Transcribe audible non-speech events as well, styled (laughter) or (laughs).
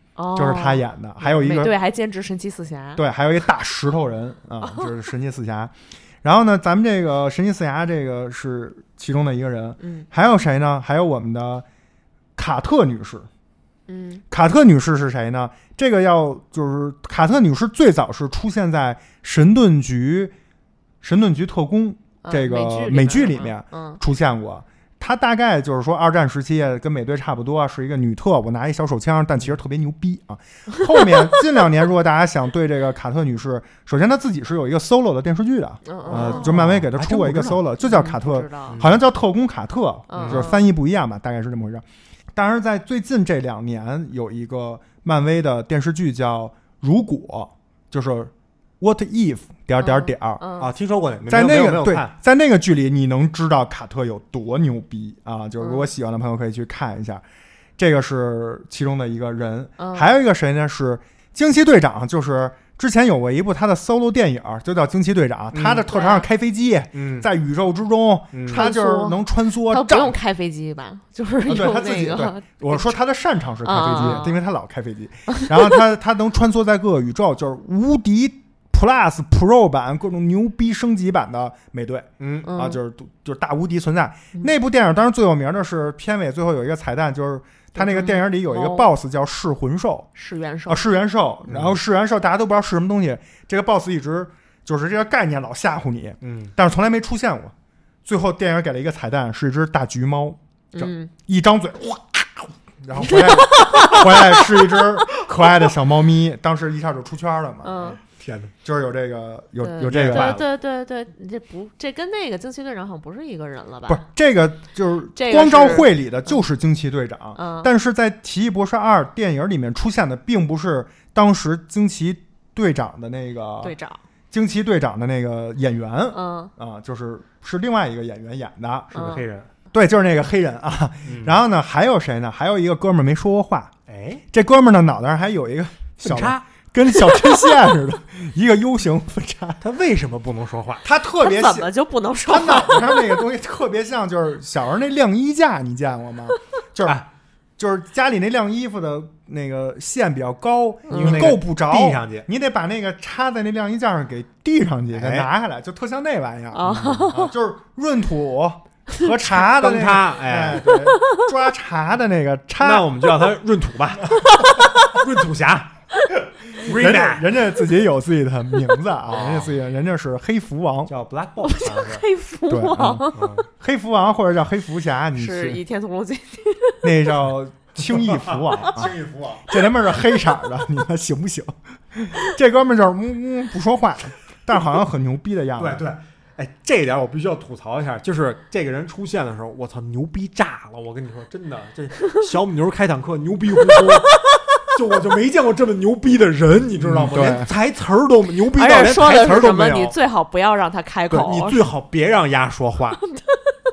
后就是他演的，还有一个哦对，还兼职神奇四侠，对，还有一大石头人啊，就是神奇四侠。然后呢，咱们这个神奇四侠这个是其中的一个人，嗯还有谁呢？还有我们的卡特女士。嗯卡特女士是谁呢？这个要就是卡特女士最早是出现在神盾局神盾局特工嗯这个美美剧剧里里面面嗯出现过。她大概就是说，二战时期啊跟美队差不多，是一个女特，我拿一小手枪，但其实特别牛逼啊。后面 (laughs) 近两年，如果大家想对这个卡特女士，首先她自己是有一个 solo 的电视剧的，嗯嗯呃，哦嗯就漫威给她还出真过啊不一个知道 solo，就叫嗯卡不特知道好像叫特工卡特，嗯就是翻译不一样吧，大概是这么回事。当然，在最近这两年有一个漫威的电视剧叫《如果》，就是 What if 点儿点儿点儿。嗯啊，听说过那没在有没那有个没有对看，，在那个剧里，你能知道卡特有多牛逼啊！就是如果喜欢的朋友可以去看一下。这个是其中的一个人。嗯，还有一个谁呢？是惊奇队长，就是之前有过一部他的 solo 电影，就叫《惊奇队长》，嗯他的特长是开飞机，嗯，在宇宙之中，嗯他就是能穿梭。他不战用开飞机吧？就是啊用对他自己那个对，我说他的擅长是开飞啊啊啊机，因为他老开飞机。然后他他能穿梭在各个宇宙，就是无敌 Plus Pro 版各种牛逼升级版的美队嗯嗯啊，就是就是大无敌存在嗯。那部电影当然最有名的是片尾最后有一个彩蛋，就是他那个电影里有一个猫 BOSS 叫噬魂兽，是元首啊，，噬元兽，嗯然后噬元兽大家都不知道是什么东西，这个 BOSS 一直就是这个概念老吓唬你，嗯但是从来没出现过。最后电影给了一个彩蛋，是一只大橘猫，这嗯，一张嘴，哇，然后回来回来是一只可爱的小猫咪，当时一下就出圈了嘛，嗯，天哪，就是有这个啊有对有这明白了个，对对对对，这不这跟那个惊奇队长好像不是一个人了吧？不是这个就是这个光照是会里的就是惊奇队长，嗯，但是在《奇异博士二》电影里面出现的并不是当时惊奇队长的那个队长，惊奇队长的那个演员啊、嗯就是是另外一个演员演的，是个黑人。对，就是那个黑人啊。然后呢，还有谁呢？还有一个哥们儿没说过话，嗯哎，这哥们儿呢脑袋上还有一个小小叉跟小针线似的 (laughs) 一个 U 型分叉，他为什么不能说话？他特别他怎像，么就不能说他话？脑袋上那个东西特别像，就是小时候那晾衣架，你见 (laughs) 过吗？就是。哎就是家里那晾衣服的那个线比较高，嗯你够不着，递上去你得把那个插在那晾衣架上给递上去，哎哦再拿下来，就特像那玩意儿，啊啊就是闰土和茶的当那个，叉， (laughs) 哎，对，抓茶的那个 (laughs) 那叉，我们就叫他闰土 (laughs) 吧，闰土侠人家，Rina 人家自己有自己的名字啊， (laughs) 人家自己人家是黑蝠王，叫 Black Bolt，好像是佩服对，啊！嗯黑蝠王或者叫黑蝠侠，你是《倚天屠龙记》那叫轻易蝠王 (laughs) 啊，易服啊，这他妈是黑色儿的， (laughs) 你们行不行？这哥们儿就是嗯嗯不说话，但是好像很牛逼的样子。对对。哎，这一点我必须要吐槽一下，就是这个人出现的时候，我操，牛逼炸了！我跟你说，真的，这小母牛开坦克，牛逼呼呼。就我就没见过这么牛逼的人，你知道吗？嗯对连台词儿都牛逼到而连且说台的词儿是都什没么？有。你最好不要让他开对口。你最好别让丫说 (laughs) 话。